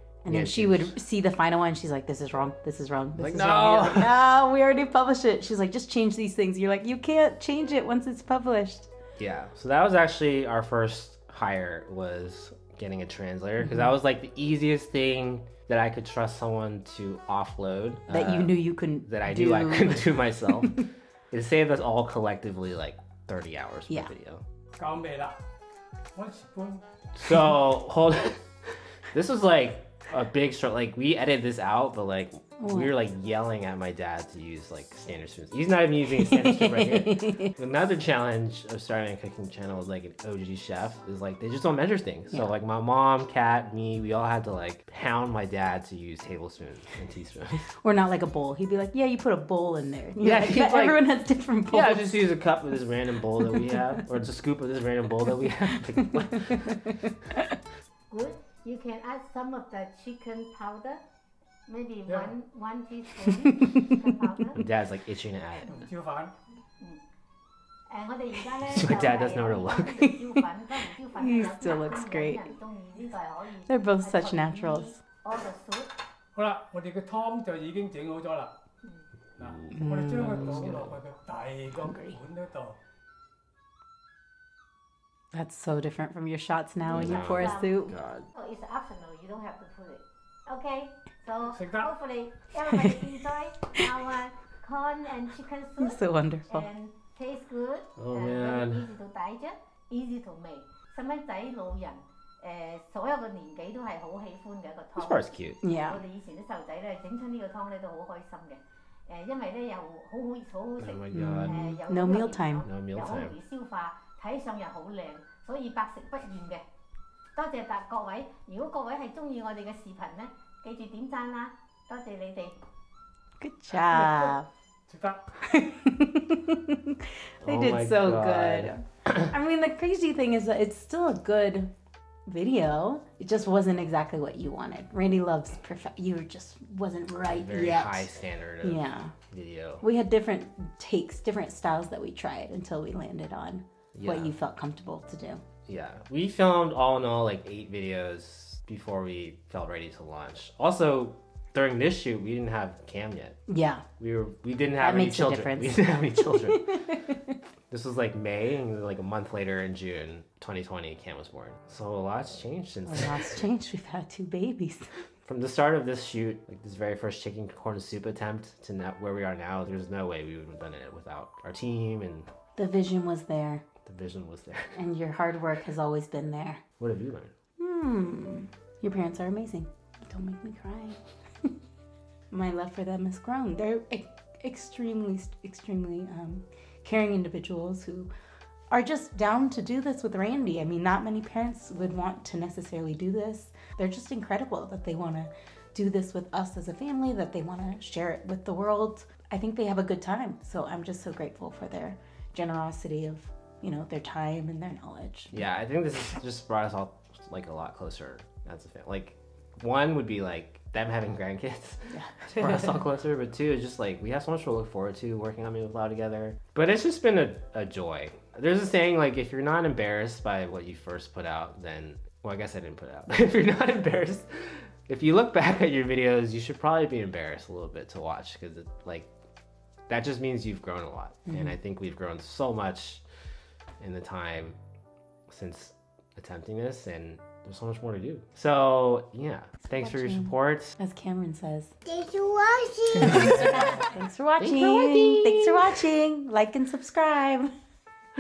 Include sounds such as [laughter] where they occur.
And Yeah, then she she was- would see the final one. She's like, "This is wrong. This is wrong. This Like, is wrong." No. like, no, we already published it. She's like, "Just change these things." You're like, "You can't change it once it's published." Yeah, so that was actually our first hire was getting a translator because that was like the easiest thing that I could trust someone to offload That you uh, knew you couldn't. that I do. knew I couldn't do myself. [laughs] it saved us all collectively like 30 hours per Yeah. video. What's So hold. [laughs] this was like a big struggle. Like we edited this out, but like we oh. were like yelling at my dad to use like standard spoons. He's not even using a standard spoon right here. [laughs] Another challenge of starting a cooking channel as like an OG chef is like they just don't measure things. Yeah. So like my mom, Kat, me, we all had to like pound my dad to use tablespoons and teaspoons. [laughs] Or not like a bowl. He'd be like, "Yeah, you put a bowl in there." You're Yeah, like, [laughs] like- everyone has different bowls. yeah, just use a cup of this random bowl that we have, or just a scoop of this random bowl that we have can add some of the chicken powder. Maybe yeah. one one teaspoon [laughs] chicken powder. Dad's like itching to add it. Chiu [laughs] phản. My uh, dad doesn't know where to look. he still looks great. Uh, They're both such naturals. 好啦，我哋嘅湯就已經整好咗啦。嗱，我哋將佢倒落去個大個碗嗰度。that's so different from your shots now when yeah. you pour a soup. God. Oh, it's optional. You don't have to put it. Okay, so like hopefully everybody enjoy our corn and chicken soup. It's so wonderful. And tastes good. Oh man. Very easy to digest, easy to make. Some of the people, this 細蚊仔老人。誒所有嘅年紀都係好喜歡嘅一個湯。As cute. Yeah. Oh my god. No meal time. No meal time. 睇上又好靚，所以百食不厭嘅。多謝達各位，如果各位係中意我哋嘅視頻呢，記住點讚啦！多謝你哋。Good job. [laughs] they oh did so God. good. I mean, the crazy thing is that it's still a good video. It just wasn't exactly what you wanted. Randy loves perfect. You just wasn't right Very yet. high standard. yeah. Video. We had different takes, different styles that we tried until we landed on. Yeah. what you felt comfortable to do. Yeah, we filmed all in all like eight videos before we felt ready to launch. Also, during this shoot, we didn't have Cam yet. Yeah. We were we didn't have That any makes a children. [laughs] We didn't have any children. [laughs] this was like May, and like a month later in June 2020, Cam was born. So a lot's changed since A lot's [laughs] changed. We've had two babies. From the start of this shoot, like this very first chicken corn soup attempt to now, where we are now, there's no way we would have done it without our team and The vision was there, the vision was there. [laughs] and your hard work has always been there. What have you learned? Hmm. Your parents are amazing. Don't make me cry. [laughs] My love for them has grown. They're e- extremely, extremely um, caring individuals who are just down to do this with Randy. I mean, not many parents would want to necessarily do this. They're just incredible that they want to do this with us as a family, that they want to share it with the world. I think they have a good time. So I'm just so grateful for their generosity of, you know, their time and their knowledge. Yeah, I think this has just brought us all like a lot closer as a family. Like, one would be like them having grandkids. Yeah. [laughs] brought us all closer. But two is just like we have so much to look forward to working on Made With Lau together. But it's just been a, a joy. There's a saying like if you're not embarrassed by what you first put out, then well, I guess I didn't put it out. [laughs] if you're not embarrassed, if you look back at your videos, you should probably be embarrassed a little bit to watch because like that just means you've grown a lot. And mm-hmm. I think we've grown so much in the time since attempting this and there's so much more to do. So yeah, thanks for your support. As Cameron says. Thanks for watching. [laughs] Thanks for watching. Thanks for watching. Like and subscribe.